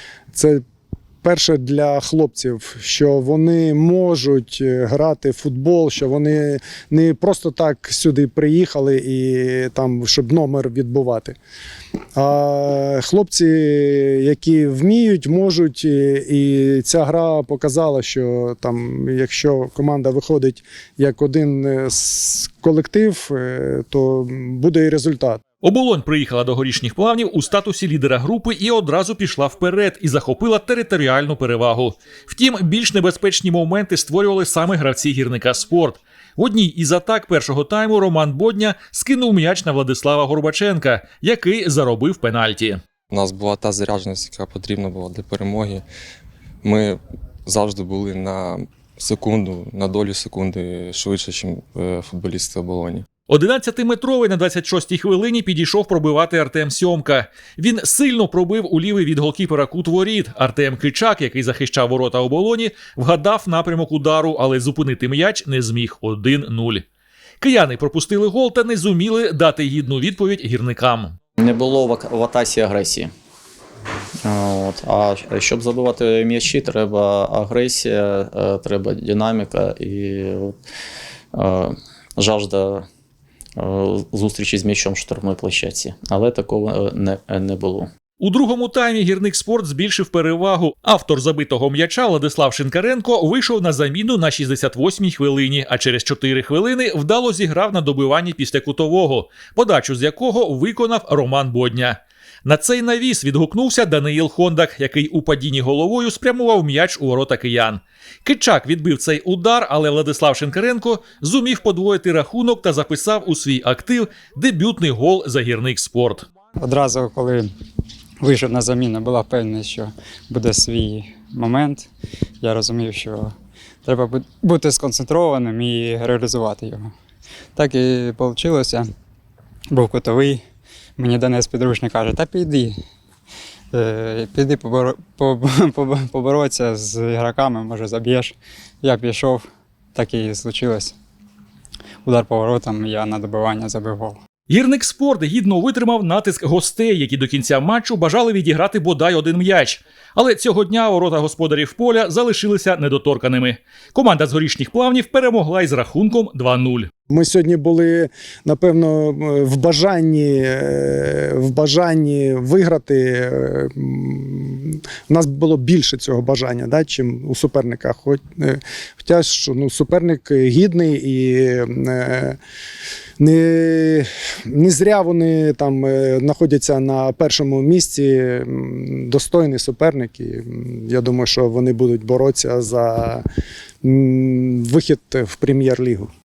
це перше для хлопців, що вони можуть е, грати в футбол, що вони не просто так сюди приїхали і там, щоб номер відбувати. А хлопці, які вміють, можуть, і, ця гра показала, що там, якщо команда виходить як один е, с- колектив, е, то буде і результат. Оболонь приїхала до горішніх плавнів у статусі лідера групи і одразу пішла вперед і захопила територіальну перевагу. Втім, більш небезпечні моменти створювали саме гравці гірника спорт. В одній із атак першого тайму Роман Бодня скинув м'яч на Владислава Горбаченка, який заробив пенальті. У нас була та зарядженість, яка потрібна була для перемоги. Ми завжди були на секунду, на долю секунди швидше, ніж футболісти оболоні. 11-метровий на 26-й хвилині підійшов пробивати Артем Сьомка. Він сильно пробив у лівий від голкіпера кут воріт. Артем Кичак, який захищав ворота оболоні, вгадав напрямок удару, але зупинити м'яч не зміг 1-0. Кияни пропустили гол та не зуміли дати гідну відповідь гірникам. Не було в атаці агресії. От. А щоб забивати м'ячі, треба агресія, е, треба динаміка і от, е, жажда зустрічі з м'ячом в штурмовій площадці. Але такого е, не, не було. У другому таймі гірник спорт збільшив перевагу. Автор забитого м'яча Владислав Шинкаренко вийшов на заміну на 68-й хвилині, а через 4 хвилини вдало зіграв на добиванні після кутового, подачу з якого виконав Роман Бодня. На цей навіс відгукнувся Даниїл Хондак, який у падінні головою спрямував м'яч у ворота киян. Кичак відбив цей удар, але Владислав Шинкаренко зумів подвоїти рахунок та записав у свій актив дебютний гол за гірник спорт. Одразу, коли вийшов на заміну, була впевненість, що буде свій момент. Я розумів, що треба бути сконцентрованим і реалізувати його. Так і вийшло. Був кутовий. Мені Денис підручник каже, та піди. Е, Піди поборо- поб- поб- поборотися з ігроками, може заб'єш. Я пішов, так і случилось. Удар поворотом, я на добивання забив гол. Гірник спорт гідно витримав натиск гостей, які до кінця матчу бажали відіграти бодай один м'яч. Але цього дня ворота господарів поля залишилися недоторканими. Команда з горішніх плавнів перемогла із рахунком 2-0. Ми сьогодні були, напевно, в бажанні, е, в бажанні виграти. е, У нас було більше цього бажання, да, чим у суперника. Хоч, е, Хоча що ну, суперник гідний і е, не, не зря вони там е, знаходяться на першому місці. Достойний суперник. І я думаю, що вони будуть боротися за вихід в прем'єр-лігу.